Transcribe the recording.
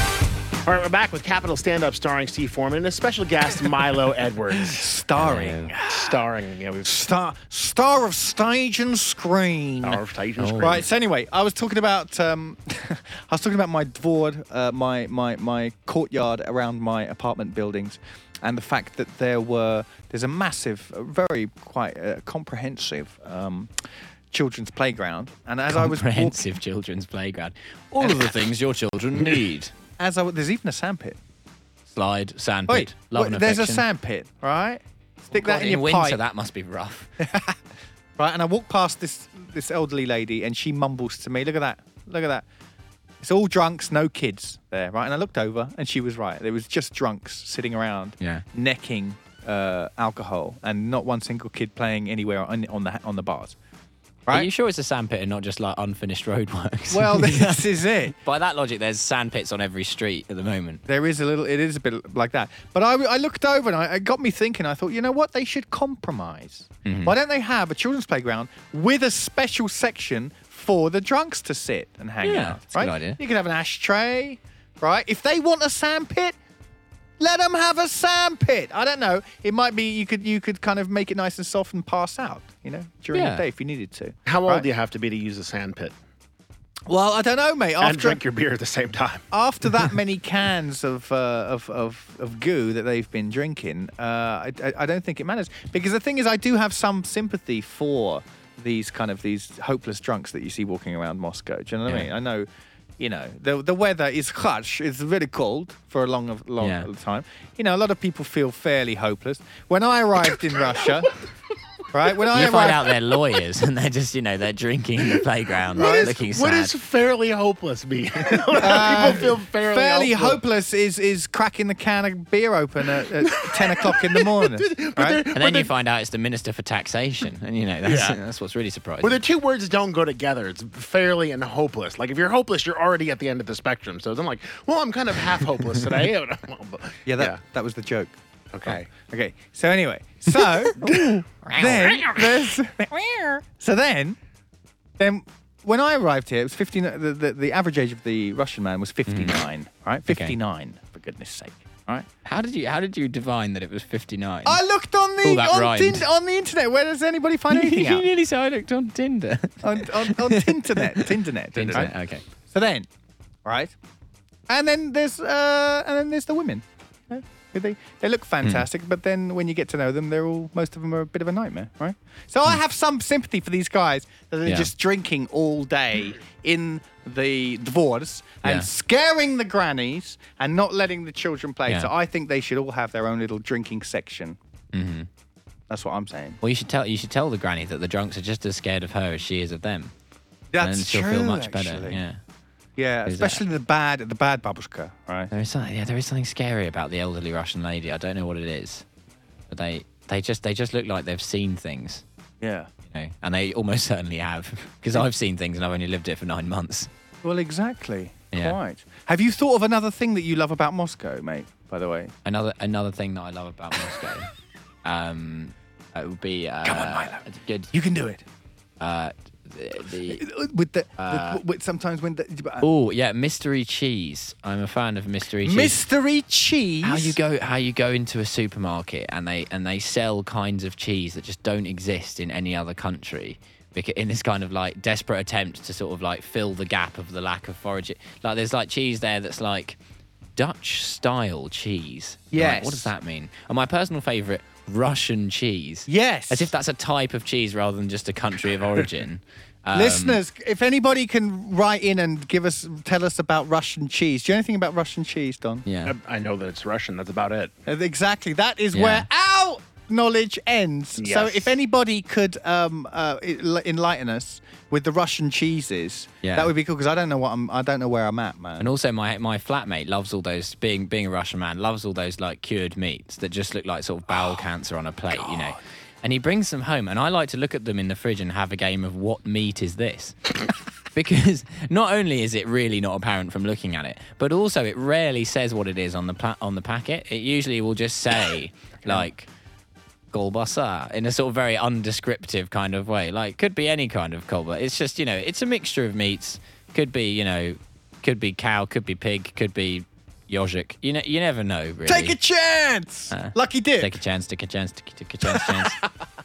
All right, we're back with Capital Stand Up starring Steve Foreman and a special guest, Milo Edwards. Starring. starring, yeah, we've Star, star of stage and screen. starved Oh. Titan Scream. Right. So anyway, I was talking about um, I was talking about my dvored, uh, my my my courtyard around my apartment buildings, and the fact that there were there's a massive, a very quite uh, comprehensive um, children's playground, and as I was walk- Comprehensive children's playground. All of the things your children need. as I w- there's even a sandpit. Slide, sandpit, Wait, love wait, and there's a affection. sandpit, right? Stick God, that in, in your winter, pipe. that must be rough. right? And I walk past this this elderly lady, and she mumbles to me, "Look at that! Look at that! It's all drunks, no kids there, right?" And I looked over, and she was right. There was just drunks sitting around, Yeah. necking uh, alcohol, and not one single kid playing anywhere on, on the on the bars. Right? Are you sure it's a sandpit and not just like unfinished roadworks? Well, this is it. by that logic, there's sandpits on every street at the moment. There is a little, it is a bit like that. But I, I looked over and I, it got me thinking. I thought, you know what? They should compromise. Mm-hmm. Why don't they have a children's playground with a special section for the drunks to sit and hang Yeah, out? that's a Right? good idea. You could have an ashtray, right? If they want a sandpit, let them have a sandpit. I don't know. It might be you could you could kind of make it nice and soft and pass out, you know, during Yeah. the day if you needed to. How old right? do you have to be to use a sandpit Well, I don't know, mate. and After drink your beer at the same time? after that many cans of, uh, of, of, of goo that they've been drinking, uh, I, I, I don't think it matters. Because the thing is, I do have some sympathy for these kind of these hopeless drunks that you see walking around Moscow. Do you know what I Yeah. mean? I know, you know, the, the weather is harsh. It's really cold for a long, of- long Yeah. time. You know, a lot of people feel fairly hopeless. When I arrived in Russia, right? When I You arrived, find out they're lawyers and they're just, you know, they're drinking in the playground, like, looking sad. what is fairly hopeless mean? People feel Uh, fairly, fairly hopeless is is cracking the can of beer open at, at 10 o'clock in the morning right? and then you find out it's the Minister for Taxation. And, you know, that's, Yeah. that's what's really surprising. Well, the two words don't go together. It's fairly and hopeless. Like if you're hopeless, you're already at the end of the spectrum. So I'm like, well, I'm kind of half hopeless today. yeah that, that was the joke Oh. yeah. Okay. okay so anyway so then there's- so then then when i arrived here it was 59 the, the, the average age of the russian man was 59 right 59 for goodness sake right how did you how did you divine that it was 59? i looked on All the that on, rhymed. tin- on the internet where does anybody find anything you out nearly said I looked on Tinder. on on, on tinternet tinternet right? Internet, okay. So then, right, and then there's uh, and then there's the women. Huh? They they look fantastic, but then when you get to know them, they're all most of them are a bit of a nightmare, right? So I have some sympathy for these guys that are Yeah. just drinking all day in the dvors and Yeah. scaring the grannies and not letting the children play. Yeah. So I think they should all have their own little drinking section. Mm-hmm. That's what I'm saying. Well, you should tell you should tell the granny that the drunks are just as scared of her as she is of them. and That's then she'll true. feel much better. actually. Yeah. Yeah, Is that- especially the bad the bad babushka, right? There is something, yeah, there is something scary about the elderly Russian lady. I don't know what it is, but they they just they just look like they've seen things, Yeah. you know, and they almost certainly have because I've seen things and I've only lived it for nine months. Well, exactly. Yeah. Quite. Have you thought of another thing that you love about Moscow, mate? By the way. Another another thing that I love about Moscow, um, it would be uh, come on, Milo. Good, You can do it. uh, the, the With the, with, with sometimes when the uh, Uh, oh yeah, mystery cheese. I'm a fan of mystery cheese. mystery cheese. how you go how you go into a supermarket and they and they sell kinds of cheese that just don't exist in any other country because in this kind of like desperate attempt to sort of like fill the gap of the lack of forage like there's like cheese there that's like dutch style cheese You're like, Yes. what does that mean and my personal favorite russian cheese Yes. as if that's a type of cheese rather than just a country of origin Um, Listeners, if anybody can write in and give us tell us about Russian cheese. Do you know anything about Russian cheese, Don? yeah I know that it's Russian. That's about it. Uh, Exactly. That is Yeah. where our knowledge ends. So Yes. if anybody could um, uh, en- enlighten us with the Russian cheeses, Yeah. that would be cool because I don't know what I'm I don't know where I'm at, man. And also, my my flatmate loves all those being being a Russian man loves all those like cured meats that just look like sort of bowel cancer on a plate, you know. And he brings them home, and I like to look at them in the fridge and have a game of what meat is this. Because not only is it really not apparent from looking at it, but also it rarely says what it is on the pla- on the packet. It usually will just say like kolbasa in a sort of very undescriptive kind of way. Like could be any kind of kolba. It's just you know, it's a mixture of meats. Could be you know, Could be cow, could be pig, could be Yozhik. You know, you never know. Really. Uh, Take a chance. Lucky dip. Take a chance. Take a chance. Take a, take a chance. chance.